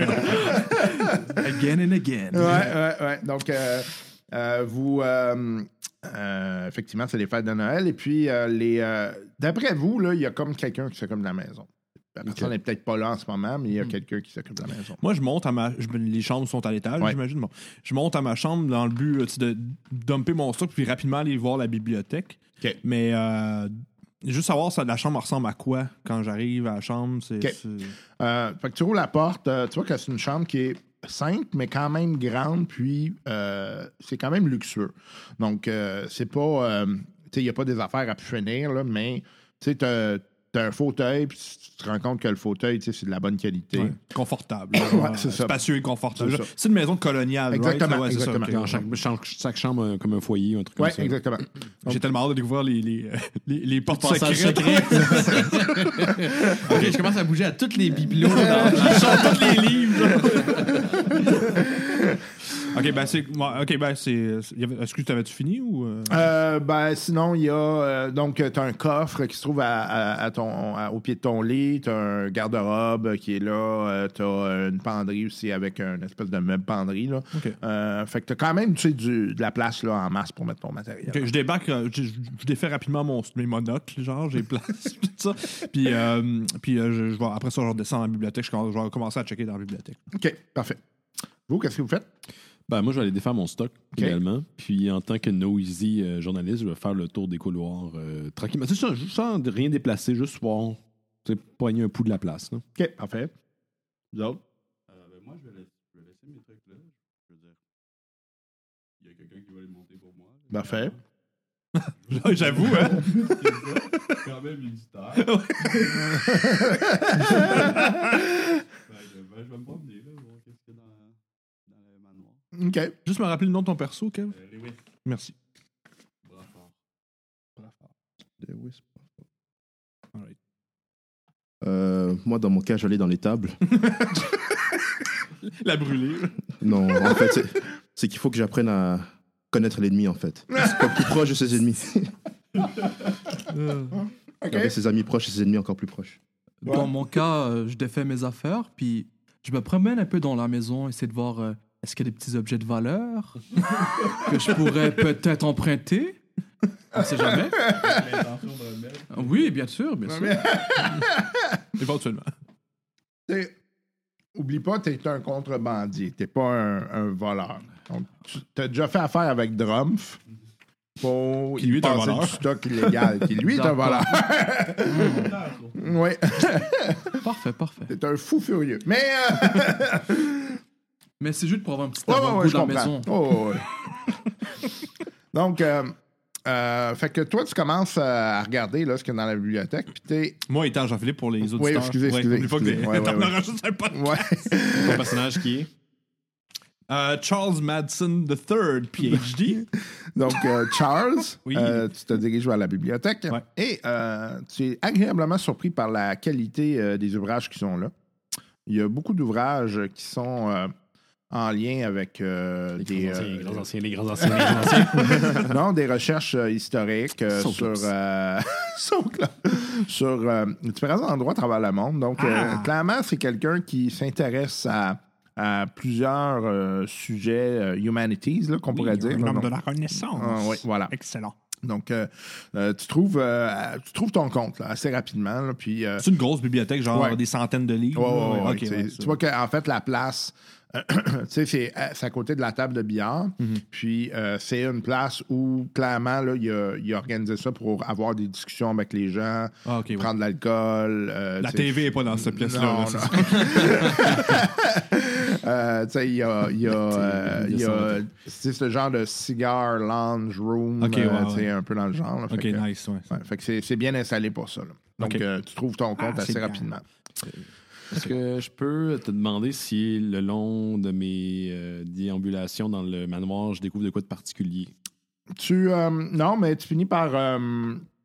Again and again. Ouais, ouais, ouais. Donc, euh, euh, vous. euh, euh, effectivement, c'est les fêtes de Noël. Et puis, euh, les, euh, d'après vous, là, il y a comme quelqu'un qui s'occupe de la maison. La personne n'est peut-être pas là en ce moment, mais il y a Hmm. quelqu'un qui s'occupe de la maison. Moi, je monte à ma. je- les chambres sont à l'étage, Ouais. j'imagine. Bon. Je monte à ma chambre dans le but euh, tu sais, de dumper mon stock puis rapidement aller voir la bibliothèque. OK. Mais euh, juste savoir ça, la chambre ressemble à quoi quand j'arrive à la chambre. C'est, OK. c'est- Euh, fait que tu roules la porte, euh, tu vois que c'est une chambre qui est simple, mais quand même grande, puis euh, c'est quand même luxueux. Donc, euh, c'est pas. euh, tu sais, il n'y a pas des affaires à pu finir, là, mais tu sais, t'as t'as un fauteuil, puis tu te rends compte que le fauteuil, tu sais, c'est de la bonne qualité. ouais, confortable. euh, Ouais, c'est ça. Spacieux et confortable. C'est C'est, ça. une maison coloniale. right? Exactement, Ouais, c'est ça, exactement. ok. Dans chaque, chaque- chaque chambre euh, comme un foyer ou un truc comme Ouais, ça. exactement. J'ai tellement hâte de découvrir les, les, euh, les, les portes Passage secrètes. secret. Ok, je commence à bouger à toutes les bibelots dans la chambre, tous les livres. Ok, ben c'est. ouais, Ok, ben c'est. c'est- y avait- Est-ce que t'avais-tu fini ou. euh? Euh, ben, sinon, il y a. euh, donc, tu as un coffre qui se trouve à, à- à ton, à- au pied de ton lit. Tu as un garde-robe qui est là. tu as une penderie aussi avec une espèce de meuble penderie. Là. Ok. Euh, fait que tu as quand même tu sais, du- de la place là, en masse pour mettre ton matériel. Ok, je débarque, euh, je, je- je défais rapidement mon, mes monocles, genre, j'ai place, tout ça. Puis, euh, puis euh, je, je vais- après ça, je redescends dans la bibliothèque, je, commence- je vais commencer à checker dans la bibliothèque. OK, parfait. Vous, qu'est-ce que vous faites? Ben, moi, je vais aller défaire mon stock également. Puis, en tant que noisy euh, journaliste, je vais faire le tour des couloirs euh, tranquillement. Tu sais, Sans, sans rien déplacer, juste voir, tu sais, poigner un pouls de la place. là. OK, parfait. Vous autres? Euh, ben, moi, je vais, laisser, je vais laisser mes trucs là. Je veux dire, il y a quelqu'un qui va les monter pour moi. Parfait. J'avoue, hein? quand même une star. ben, je, ben, je vais me promener, là, voir qu'est-ce qu'il y a dans, dans le manoir. OK. Juste me rappeler le nom de ton perso, Kev. Euh, Lewis, Merci. bras fort. Euh, moi, dans mon cas, j'allais dans les tables. La brûlée. Non, en fait, c'est- c'est qu'il faut que j'apprenne à connaître l'ennemi, en fait. C'est pas plus proche de ses ennemis. Garder ses amis proches et ses ennemis encore plus proches. Dans mon cas, euh, je défais mes affaires, puis je me promène un peu dans la maison, essayer de voir euh, est-ce qu'il y a des petits objets de valeur que je pourrais peut-être emprunter. On sait jamais. Oui, bien sûr, bien sûr. Éventuellement. T'sais, Oublie pas, tu es un contrebandier, t'es pas un, un voleur. Donc, tu as déjà fait affaire avec Drumpf pour Qui, lui, y est un passer voleur. du stock illégal, qui lui est un voleur. oui, Parfait, parfait. t'es un fou furieux. Mais, euh, Mais c'est juste pour avoir un petit ouais, ouais, avant-goût ouais, je de la comprends. maison. Oh, ouais. Donc, euh, euh, fait que toi, tu commences euh, à regarder là, ce qu'il y a dans la bibliothèque, puis t'es... Moi étant Jean-Philippe pour les auditeurs. Oui, excusez, excusez, oublie pas que excusez. t'es- Ouais, ouais, t'en ouais. enregistres un podcast. Ouais. Ton personnage qui est. Euh, Charles Madsen III, PhD. Donc, euh, Charles, Oui. euh, tu te diriges vers la bibliothèque Ouais. et euh, tu es agréablement surpris par la qualité euh, des ouvrages qui sont là. Il y a beaucoup d'ouvrages qui sont euh, en lien avec euh, Les des, grands anciens, euh, les grands anciens, les grands anciens, les grands anciens. non, des recherches euh, historiques euh, Son sur, clips. euh, son cl- sur euh, différents endroits à travers le monde. Donc, euh, clairement, c'est quelqu'un qui s'intéresse à, à plusieurs euh, sujets euh, humanities, là, qu'on pourrait dire. là, donc. la Renaissance. Ah, oui, voilà. Excellent. Donc, euh, euh, tu, trouves, euh, tu trouves ton compte là, assez rapidement. là, puis, euh, C'est une grosse bibliothèque, genre Ouais. des centaines de livres. ouais, ouais, là, ouais, ok, tu sais, ouais, tu vois qu'en fait, la place, tu sais, c'est euh, c'est à côté de la table de billard. Mhm. Puis, euh, c'est une place où, clairement, là, il, a, il a organisé ça pour avoir des discussions avec les gens, Ah, ok, ouais. prendre de l'alcool. euh, La tu sais, TV est pas dans cette pièce-là. Non, là, non. c'est Euh, tu sais, il y a, il y a, euh, il y a, descend. c'est ce genre de cigar lounge room, Ok, ouais, euh, tu sais, ouais. un peu dans le genre. là. Fait Ok, que- nice, ouais. Ouais, fait que c'est- c'est bien installé pour ça. là. Donc, Ok. euh, tu trouves ton compte Ah, assez c'est bien. rapidement. Est-ce que je peux te demander si le long de mes euh, déambulations dans le manoir, je découvre de quoi de particulier? Tu, euh, non, mais tu finis par euh,